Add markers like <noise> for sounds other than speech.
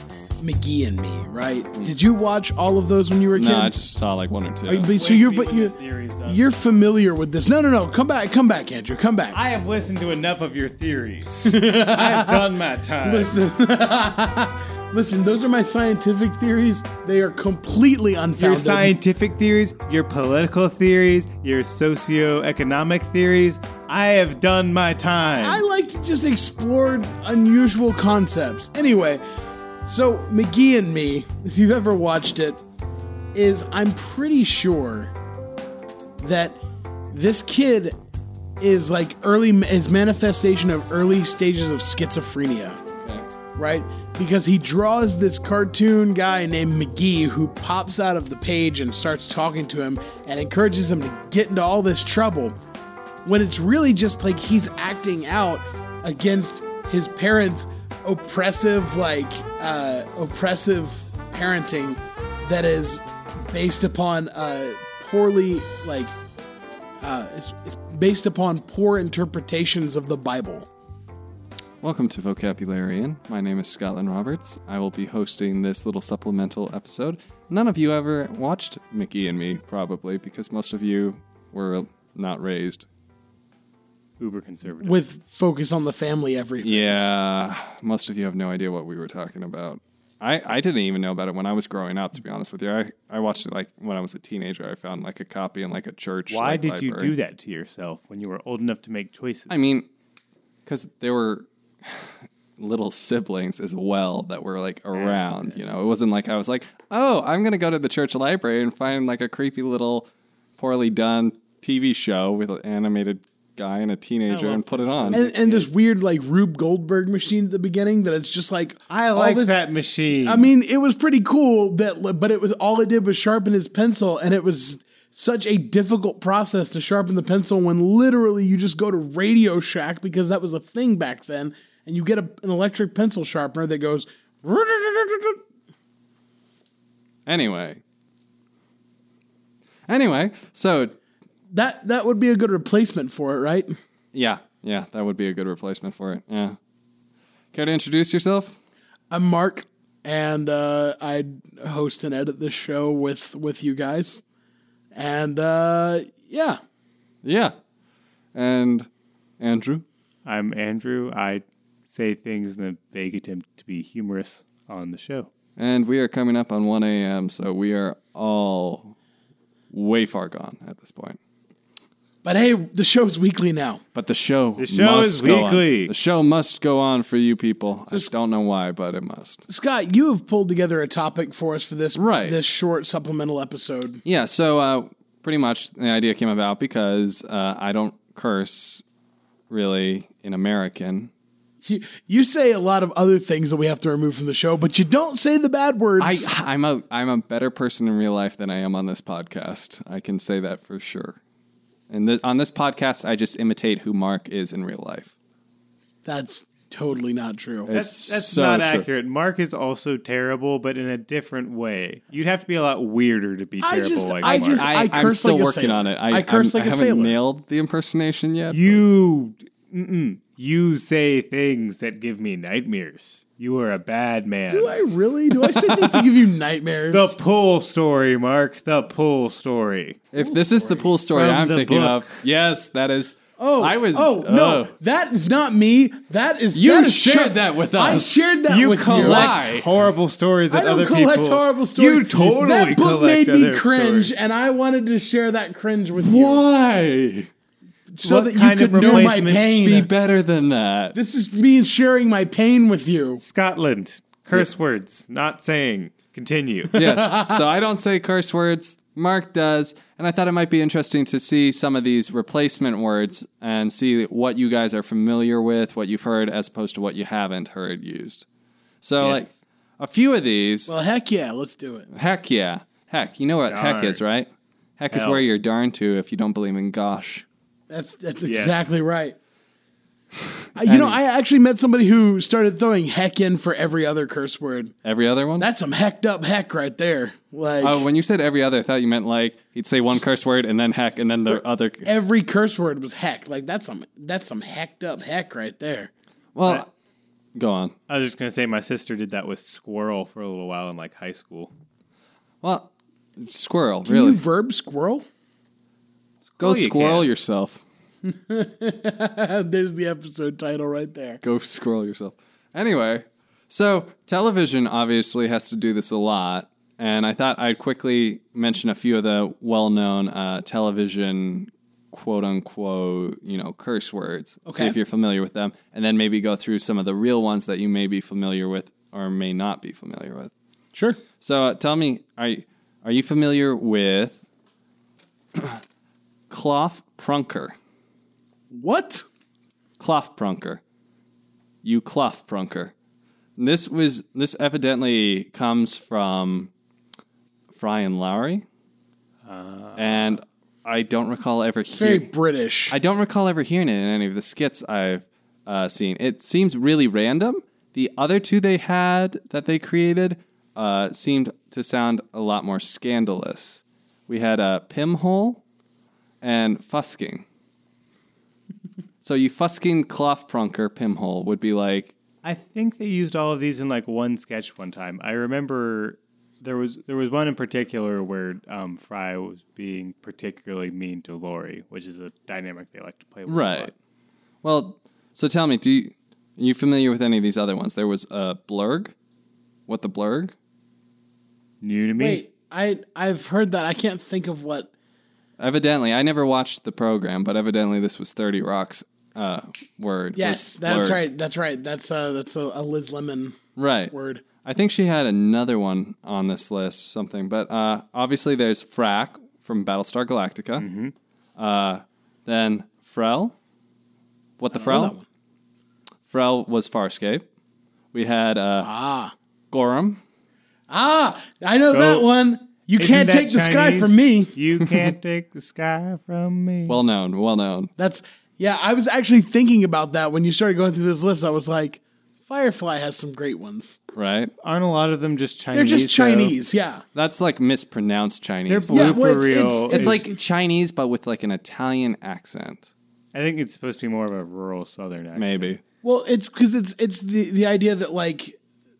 McGee and me, right? Did you watch all of those when you were a kid? Mm. No, I just saw like one or two. Are you- but- so you're but your you're, theories. Doug. you're familiar with this. No, no, no. Come back, come back, Andrew. Come back. <laughs> I have listened to enough of your <laughs> theories. I've done my time. Listen, listen. <laughs> Those are my scientific theories. They are completely unfounded. your scientific theories, your political theories, your socioeconomic theories. I have done my time. I like to just explore unusual concepts. Anyway, so McGee and Me, if you've ever watched it, is I'm pretty sure that this kid is like early his manifestation of early stages of schizophrenia, right? Because he draws this cartoon guy named McGee who pops out of the page and starts talking to him and encourages him to get into all this trouble when it's really just like he's acting out against his parents' oppressive, like uh, oppressive parenting that is based upon uh, poorly, like uh, it's, it's based upon poor interpretations of the Bible. Welcome to Vocabularian. My name is Scotland Roberts. I will be hosting this little supplemental episode. None of you ever watched Mickey and Me, probably, because most of you were not raised. Uber conservative. With focus on the family, everything. Yeah, most of you have no idea what we were talking about. I, I didn't even know about it when I was growing up, to be honest with you. I, I watched it like when I was a teenager. I found like a copy in like a church. Why like, did you library. do that to yourself when you were old enough to make choices? I mean, because there were <sighs> little siblings as well that were like around. You know, it wasn't like I was like, oh, I'm gonna go to the church library and find like a creepy little, poorly done TV show with an animated guy and a teenager love and put it on. And, and this weird like Rube Goldberg machine at the beginning that it's just like I all like this- that machine. I mean, it was pretty cool that, but it was all it did was sharpen his pencil, and it was such a difficult process to sharpen the pencil when literally you just go to Radio Shack because that was a thing back then, and you get a, an electric pencil sharpener that goes. anyway, anyway, so That that would be a good replacement for it, right? yeah, yeah, that would be a good replacement for it. Yeah, care to introduce yourself? I'm Mark, and uh, I host and edit this show with with you guys, and uh, yeah, Yeah, and Andrew. I'm Andrew. I say things in a vague attempt to be humorous on the show. And we are coming up on 1 a.m., so we are all way far gone at this point. but hey, the show's weekly now. But the show, the show must is go on. weekly. The show must go on for you people. I just don't know why, but it must. Scott, you have pulled together a topic for us for this Right. this short supplemental episode. Yeah, so uh, pretty much the idea came about because uh, I don't curse really in American. You, you say a lot of other things that we have to remove from the show, but you don't say the bad I, words. I'm a I'm a better person in real life than I am on this podcast. I can say that for sure. And th- on this podcast, I just imitate who Mark is in real life. That's totally not true. That's, It's that's so not true. accurate. Mark is also terrible, but in a different way. You'd have to be a lot weirder to be I terrible just- like I Mark. just- I, I'm curse still like a working sailor. on it. I, I curse I'm- like a I haven't sailor. nailed the impersonation yet. you, mm-mm, you say things that give me nightmares. You are a bad man. Do I really? Do I say things to give you nightmares? the pool story, Mark. The pool story. if this is the pool story From I'm the thinking book. of, yes, that is. Oh, I was. uh, Oh uh, no, that is not me. That is You that is shared Scott. that with I us. shared that You with collect you. Why? horrible stories I that don't other collect people. horrible stories. You totally that book collect made me other cringe, stories. and I wanted to share that cringe with you Why so What that you kind could of know my replacement- pain. be better than that? this is me sharing my pain with you. Scotland. Curse words. Not saying. <laughs> Continue. <laughs> yes. So I don't say curse words. Mark does, and I thought it might be interesting to see some of these replacement words and see what you guys are familiar with, what you've heard, as opposed to what you haven't heard used. So Yes. like a few of these. Well, heck yeah, let's do it. Heck yeah. Heck, you know what heck is, right? Heck is Hell. where you're darned to if you don't believe in gosh. That's that's exactly right. <laughs> I- you know, I actually met somebody who started throwing heck in for every other curse word. Every other one? That's some hecked up heck right there. Like oh, when you said every other, I thought you meant like he'd say one curse word and then heck and then the other. every curse word was heck. Like that's some that's some hecked up heck right there. Well, go on. I was just gonna say my sister did that with squirrel for a little while in like high school. Well, squirrel, Can really. You verb squirrel? <laughs> Go you squirrel can. yourself. There's the episode title right there. Go squirrel yourself. Anyway, so television obviously has to do this a lot. And I thought I'd quickly mention a few of the well known uh, television quote unquote, you know, curse words. See Okay. if you're familiar with them. And then maybe go through some of the real ones that you may be familiar with or may not be familiar with. Sure. So uh, tell me, are you, are you familiar with <clears throat> cloth prunker? What? Cloth prunker. You cloth prunker. And This was this evidently comes from Fry and Lowry, and I don't recall ever Very hearing. British. I don't recall ever hearing it in any of the skits I've uh, seen. It seems really random. The other two they had that they created uh, seemed to sound a lot more scandalous. We had a pimhole and fusking. so you fusking cloth prunker pimhole would be like I think they used all of these in like one sketch one time. I remember there was there was one in particular where um, Fry was being particularly mean to Lori, which is a dynamic they like to play with. a right. lot. Well, so tell me, do you, are you familiar with any of these other ones? There was a blurg. What the blurg? New to me. Wait, I I've heard that. I can't think of what. Evidently, I never watched the program, but evidently this was Thirty Rock's uh, word. Yes, was that's blurred. right. That's right. That's uh that's a, a Liz Lemon Right. word. I think she had another one on this list, something. But uh, obviously, there's Frack from Battlestar Galactica. Mm-hmm. Uh, then Frel. What the know that Frel? one. Frel was Farscape. We had uh, Ah, Gorham. ah, I know that one. You Isn't can't that take the sky Chinese? from me. You can't take the sky from me. Well known. Well known. That's yeah. I was actually thinking about that when you started going through this list. I was like, Firefly has some great ones. Right. aren't a lot of them just Chinese? They're just though? Chinese. Yeah. That's like mispronounced Chinese. Their Yeah, blooper well, it's- reel. it's- it's is- like Chinese, but with like an Italian accent, I think it's supposed to be more of a rural Southern accent. maybe. Well, it's because it's it's the the idea that like